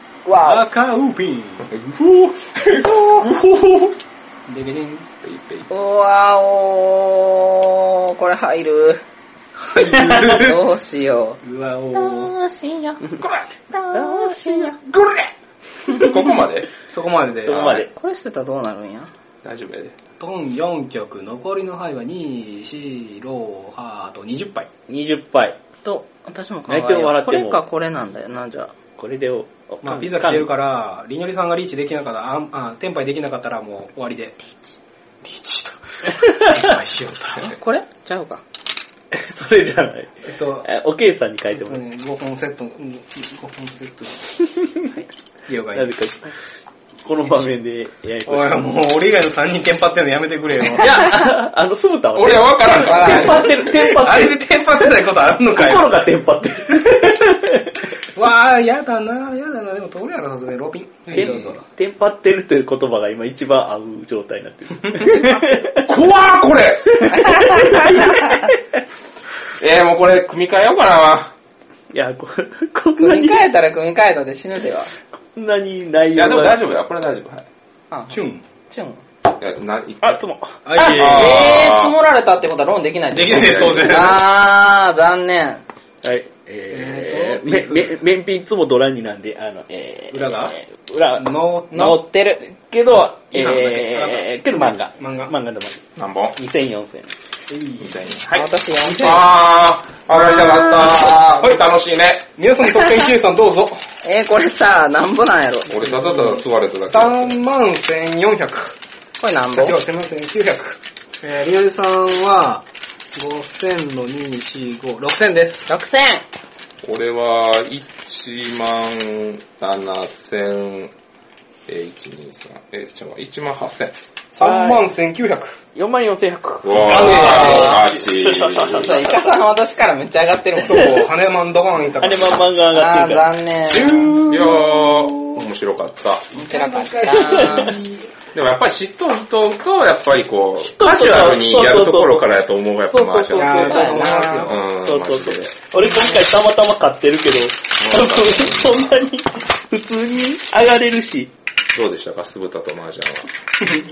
わ赤ウーピン。うほうほうほうでで でん。ペイペイお。うわおー、これ入る。どうしよう。うわおーどうしよう。どうしよう。 ここまでそこまでで。そこまで。これしてたらどうなるんや大丈夫やで。トン4曲、残りの牌は2、4、6、8と20牌。 20杯。と、私も考泣いてえも笑よっう。こてもれかこれなんだよな、じゃあ。これでお、おまあ、ピザ来てるから、りのりさんがリーチできなかったら、あ、あ、テンパイできなかったらもう終わ りで。リーチ。リーチと。テンパイしようと。これちゃうか。 それじゃない。えっと、えおけいさんに書いてもらう。 5本セット、うん、5本 セット。了解なぜか、この場面でやりこしおい、もう俺以外の3人テンパってんのやめてくれよ。いや、あの、酢豚は ね、俺は分からんからテンパってる、テンパっあてれる。でテンパってないことあるのかよ。心がテンパってる。わあ、やだな、やだな、でも通るやろ、さすがに、ロビン。テどうぞンテンパってるという言葉が今一番合う状態になってる。 怖ーこれえー、もうこれ、組み替えようかな。いや、ここんな組みに、替えたら組み替えたで死ぬでは。こんなに内いや、容でもが大。丈夫や。これ大丈夫。はい。あ、チュン。チュン。いや、な、いあ、つも。はあえー、積もられたってことはローンできないい。できないです、当然。あー、残念。はい。えー、め、め、めんぴんつもドラニなんで、あの、えー、裏がえー裏、の、乗ってる。けど、いい漫画ねえー、けど漫画。漫画漫画の漫何本画。2004戦。みたいに。はい。私4点。あー、上がりたかった。はい、楽しいね。皆さんの得点計算ど うぞ。えー、これさ、なんぼなんやろ。俺、ただただ座れただけだった。 3万1400。これなんぼ違う、すみません、900。えー、りのりさんは、5000の2、4、5、6000です。 ?6000! 俺は、1万7000、えー、123、えー、ちゃうわ、1万8000。 3万1900。 44,100。うわあー、マジ。そう、イカさん私からめっちゃ上がってるもん。そう、羽マンドバーンいたあれ、ま、漫画上がってあるー、から。残念。いやー、面白かった。見てなかった。でもやっぱり嫉妬とと、やっぱりこう、カジュアルにやるところからやと思うやっぱマージャンやっー、てそう 思いますよ。うん、そうそうマジで。俺今回たまたま買ってるけど、多分 そんなに普通に上がれるし、どうでしたか、酢豚とマージャン